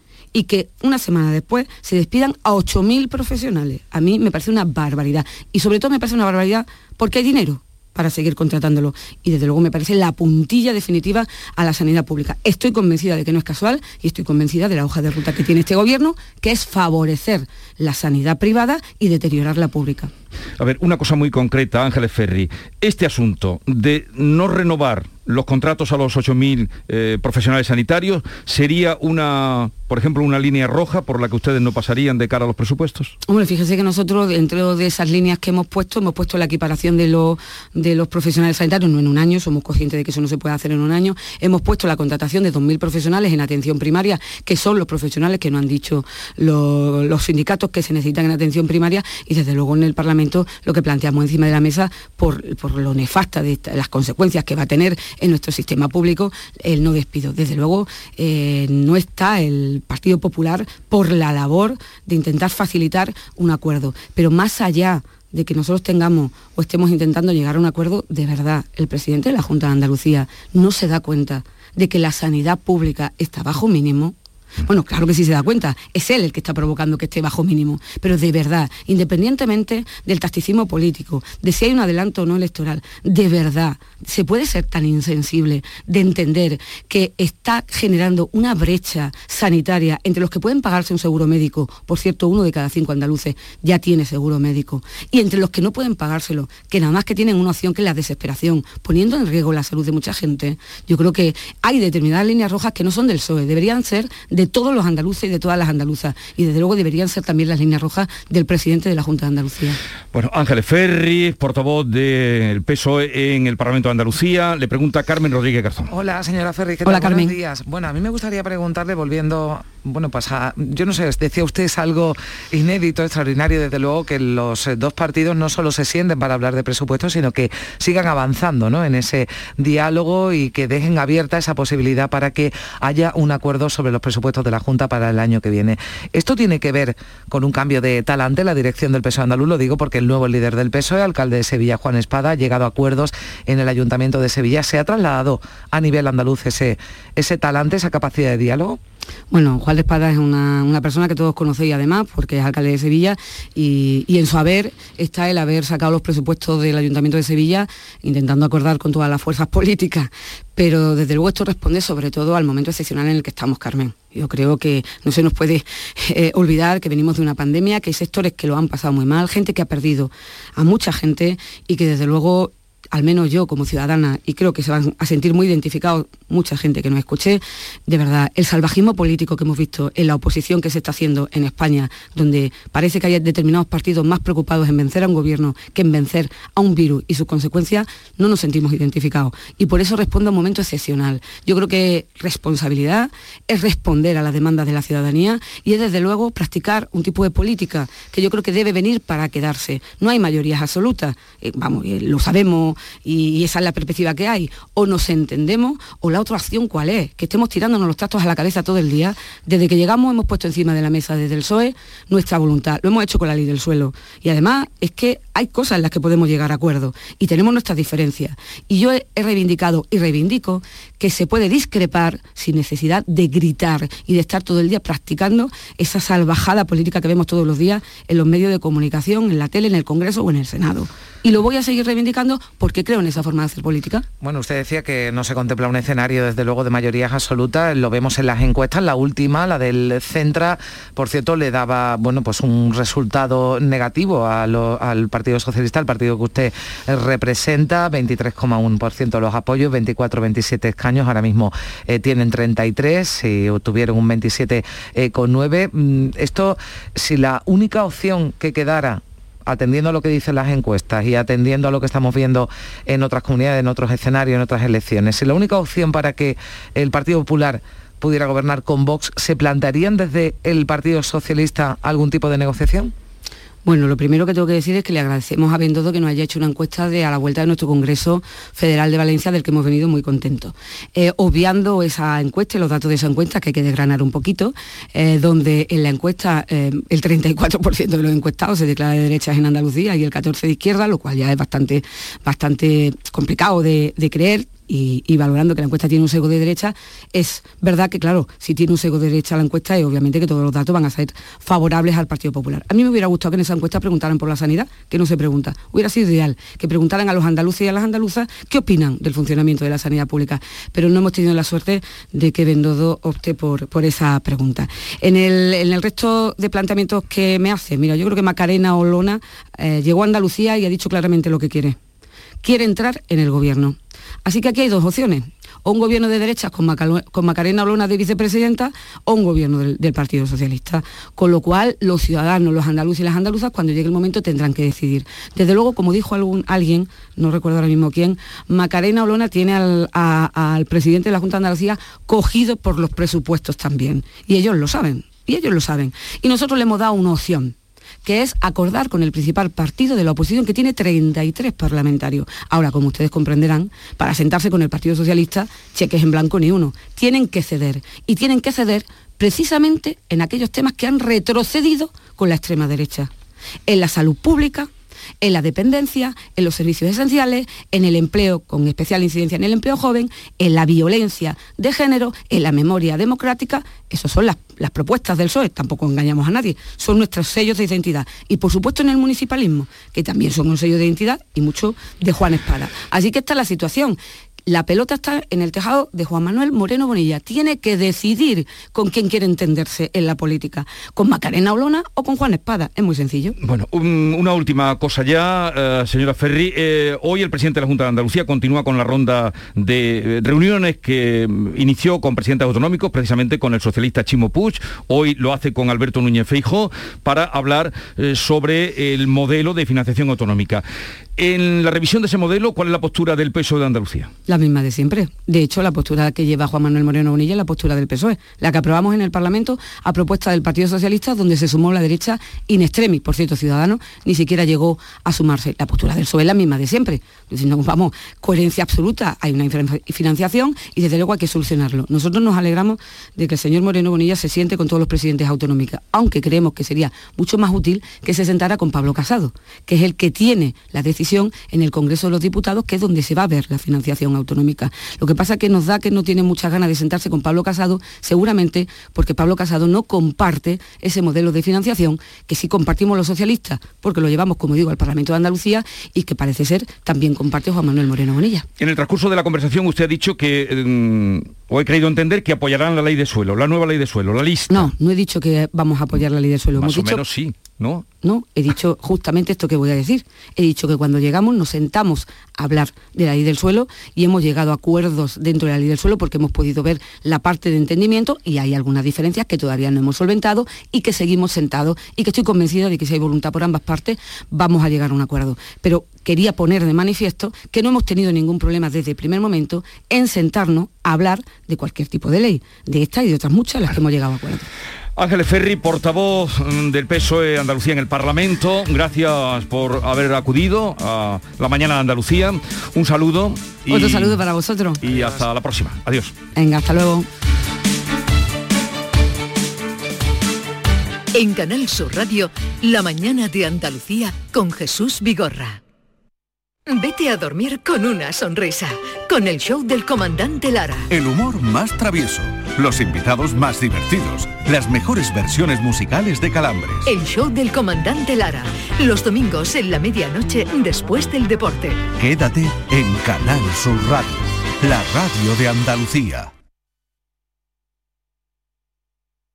y que una semana después se despidan a 8.000 profesionales. A mí me parece una barbaridad. Y sobre todo me parece una barbaridad porque hay dinero para seguir contratándolo. Y desde luego me parece la puntilla definitiva a la sanidad pública. Estoy convencida de que no es casual y estoy convencida de la hoja de ruta que tiene este gobierno, que es favorecer la sanidad privada y deteriorar la pública. A ver, una cosa muy concreta, Ángeles Ferri. Este asunto de no renovar los contratos a los 8.000 eh, profesionales sanitarios sería una, por ejemplo, una línea roja por la que ustedes no pasarían de cara a los presupuestos? Hombre, fíjese que nosotros, dentro de esas líneas que hemos puesto, hemos puesto la equiparación de, los, de los profesionales sanitarios, no en un año, somos conscientes de que eso no se puede hacer en un año, hemos puesto la contratación de 2.000 profesionales en atención primaria, que son los profesionales que nos han dicho los, los sindicatos que se necesitan en atención primaria, y desde luego en el Parlamento lo que planteamos encima de la mesa, por, por lo nefasta de las consecuencias que va a tener en nuestro sistema público el no despido. Desde luego eh, no está el Partido Popular por la labor de intentar facilitar un acuerdo, pero más allá de que nosotros tengamos o estemos intentando llegar a un acuerdo, de verdad, el presidente de la Junta de Andalucía no se da cuenta de que la sanidad pública está bajo mínimo, Bueno, claro que sí se da cuenta, es él el que está provocando que esté bajo mínimo, pero de verdad, independientemente del tacticismo político, de si hay un adelanto o no electoral, de verdad, se puede ser tan insensible de entender que está generando una brecha sanitaria entre los que pueden pagarse un seguro médico, por cierto, uno de cada cinco andaluces ya tiene seguro médico, y entre los que no pueden pagárselo, que nada más que tienen una opción que es la desesperación, poniendo en riesgo la salud de mucha gente, yo creo que hay determinadas líneas rojas que no son del PSOE, deberían ser todos los andaluces y de todas las andaluzas, y desde luego deberían ser también las líneas rojas del presidente de la Junta de Andalucía. Bueno, Ángeles Ferri, portavoz del PSOE en el Parlamento de Andalucía, le pregunta Carmen Rodríguez Garzón. Hola, señora Ferri, ¿qué Hola, tal? Carmen. Buenos días. Bueno, a mí me gustaría preguntarle, volviendo, bueno, pues a, yo no sé, decía usted es algo inédito, extraordinario, desde luego, que los eh, dos partidos no solo se sienten para hablar de presupuestos, sino que sigan avanzando ¿no? en ese diálogo y que dejen abierta esa posibilidad para que haya un acuerdo sobre los presupuestos de la Junta para el año que viene. Esto tiene que ver con un cambio de talante en la dirección del PSOE andaluz, lo digo porque el nuevo líder del PSOE, alcalde de Sevilla, Juan Espada, ha llegado a acuerdos en el Ayuntamiento de Sevilla. ¿Se ha trasladado a nivel andaluz ese, ese talante, esa capacidad de diálogo? Bueno, Juan de Espada es una, una persona que todos conocéis además, porque es alcalde de Sevilla, y, en su haber está el haber sacado los presupuestos del Ayuntamiento de Sevilla, intentando acordar con todas las fuerzas políticas. Pero desde luego esto responde sobre todo al momento excepcional en el que estamos, Carmen. Yo creo que no se nos puede eh, olvidar que venimos de una pandemia, que hay sectores que lo han pasado muy mal, gente que ha perdido a mucha gente y que desde luego al menos yo como ciudadana, y creo que se van a sentir muy identificados mucha gente que nos escuché, de verdad, el salvajismo político que hemos visto en la oposición que se está haciendo en España, donde parece que hay determinados partidos más preocupados en vencer a un gobierno que en vencer a un virus y sus consecuencias, no nos sentimos identificados. Y por eso respondo a un momento excepcional. Yo creo que responsabilidad es responder a las demandas de la ciudadanía y es desde luego practicar un tipo de política que yo creo que debe venir para quedarse. No hay mayorías absolutas, eh, vamos, eh, lo sabemos y, esa es la perspectiva que hay. O nos entendemos o la otra opción cuál es, que estemos tirándonos los trastos a la cabeza todo el día. Desde que llegamos hemos puesto encima de la mesa desde el PSOE nuestra voluntad. Lo hemos hecho con la ley del suelo. Y además es que hay cosas en las que podemos llegar a acuerdo y tenemos nuestras diferencias. Y yo he reivindicado y reivindico que se puede discrepar sin necesidad de gritar y de estar todo el día practicando esa salvajada política que vemos todos los días en los medios de comunicación, en la tele, en el Congreso o en el Senado. Y lo voy a seguir reivindicando porque creo en esa forma de hacer política. Bueno, usted decía que no se contempla un escenario, desde luego, de mayorías absolutas. Lo vemos en las encuestas. La última, la del Centra, por cierto, le daba bueno, pues un resultado negativo al Partido Socialista, al partido que usted eh, representa. 23,1% de los apoyos, 24-27 escaños. Ahora mismo eh, tienen 33 y obtuvieron un 27,9. Mm, Esto, si la única opción que quedara atendiendo a lo que dicen las encuestas y atendiendo a lo que estamos viendo en otras comunidades, en otros escenarios, en otras elecciones, si la única opción para que el Partido Popular pudiera gobernar con Vox, ¿se plantearían desde el Partido Socialista algún tipo de negociación? Bueno, lo primero que tengo que decir es que le agradecemos a Bendodo que nos haya hecho una encuesta de a la vuelta de nuestro Congreso Federal de Valencia, del que hemos venido muy contentos. Eh, obviando esa encuesta y los datos de esa encuesta, que hay que desgranar un poquito, eh, donde en la encuesta eh, el 34% de los encuestados se declara de derechas en Andalucía y el 14% de izquierda, lo cual ya es bastante, bastante complicado de, de creer y, valorando que la encuesta tiene un sesgo de derecha, es verdad que, claro, si tiene un sesgo de derecha la encuesta, es obviamente que todos los datos van a ser favorables al Partido Popular. A mí me hubiera gustado que en esa encuesta preguntaran por la sanidad, que no se pregunta. Hubiera sido ideal que preguntaran a los andaluces y a las andaluzas qué opinan del funcionamiento de la sanidad pública, pero no hemos tenido la suerte de que Bendodo opte por, por esa pregunta. En el, en el resto de planteamientos que me hace, mira, yo creo que Macarena Olona eh, llegó a Andalucía y ha dicho claramente lo que quiere. Quiere entrar en el gobierno. Así que aquí hay dos opciones. O un gobierno de derechas con, Macarena Olona de vicepresidenta o un gobierno del, Partido Socialista. Con lo cual los ciudadanos, los andaluces y las andaluzas, cuando llegue el momento tendrán que decidir. Desde luego, como dijo algún, alguien, no recuerdo ahora mismo quién, Macarena Olona tiene al, al presidente de la Junta de Andalucía cogido por los presupuestos también. Y ellos lo saben. Y ellos lo saben. Y nosotros le hemos dado una opción que es acordar con el principal partido de la oposición, que tiene 33 parlamentarios. Ahora, como ustedes comprenderán, para sentarse con el Partido Socialista, cheques en blanco ni uno. Tienen que ceder. Y tienen que ceder precisamente en aquellos temas que han retrocedido con la extrema derecha. En la salud pública, en la dependencia, en los servicios esenciales, en el empleo con especial incidencia en el empleo joven, en la violencia de género, en la memoria democrática. Esas son las, las propuestas del PSOE, tampoco engañamos a nadie, son nuestros sellos de identidad. Y por supuesto en el municipalismo, que también son un sello de identidad y mucho de Juan Espada. Así que esta es la situación la pelota está en el tejado de Juan Manuel Moreno Bonilla. Tiene que decidir con quién quiere entenderse en la política, con Macarena Olona o con Juan Espada. Es muy sencillo. Bueno, una última cosa ya, eh, señora Ferri. Eh, hoy el presidente de la Junta de Andalucía continúa con la ronda de eh, reuniones que mm, inició con presidentes autonómicos, precisamente con el socialista Chimo Puig. Hoy lo hace con Alberto Núñez Feijo para hablar sobre el modelo de financiación autonómica. En la revisión de ese modelo, ¿cuál es la postura del PSOE de Andalucía? La misma de siempre. De hecho, la postura que lleva Juan Manuel Moreno Bonilla es la postura del PSOE, la que aprobamos en el Parlamento a propuesta del Partido Socialista, donde se sumó la derecha in extremis. Por cierto, Ciudadanos ni siquiera llegó a sumarse. La postura del PSOE es la misma de siempre. Diciendo, vamos, coherencia absoluta, hay una financiación y desde luego hay que solucionarlo. Nosotros nos alegramos de que el señor Moreno Bonilla se siente con todos los presidentes autonómicos, aunque creemos que sería mucho más útil que se sentara con Pablo Casado, que es el que tiene la decisión en el Congreso de los Diputados, que es donde se va a ver la financiación autonómica. Lo que pasa es que nos da que no tiene muchas ganas de sentarse con Pablo Casado, seguramente porque Pablo Casado no comparte ese modelo de financiación que sí compartimos los socialistas, porque lo llevamos, como digo, al Parlamento de Andalucía y que parece ser también comparte Juan Manuel Moreno Bonilla. En el transcurso de la conversación usted ha dicho que, mm, o he creído entender, que apoyarán la ley de suelo, la nueva ley de suelo, la lista. No, no he dicho que vamos a apoyar la ley de suelo. Más o menos sí. ¿No? No, he dicho justamente esto que voy a decir. He dicho que cuando llegamos nos sentamos a hablar de la ley del suelo y hemos llegado a acuerdos dentro de la ley del suelo porque hemos podido ver la parte de entendimiento y hay algunas diferencias que todavía no hemos solventado y que seguimos sentados y que estoy convencida de que si hay voluntad por ambas partes vamos a llegar a un acuerdo. Pero quería poner de manifiesto que no hemos tenido ningún problema desde el primer momento en sentarnos a hablar de cualquier tipo de ley, de esta y de otras muchas las que hemos llegado a acuerdo. Ángeles Ferri, portavoz mm, del PSOE Andalucía en el Parlamento, gracias por haber acudido a la mañana de Andalucía. Un saludo. Y, Otro saludo para vosotros. Y hasta la próxima. Adiós. Venga, hasta luego. En Canal Sur Radio, La mañana de Andalucía con Jesús Vigorra. Vete a dormir con una sonrisa, con el show del comandante Lara. El humor más travieso, los invitados más divertidos, las mejores versiones musicales de Calambres. El show del comandante Lara, los domingos en la medianoche después del deporte. Quédate en Canal Sur Radio, la radio de Andalucía.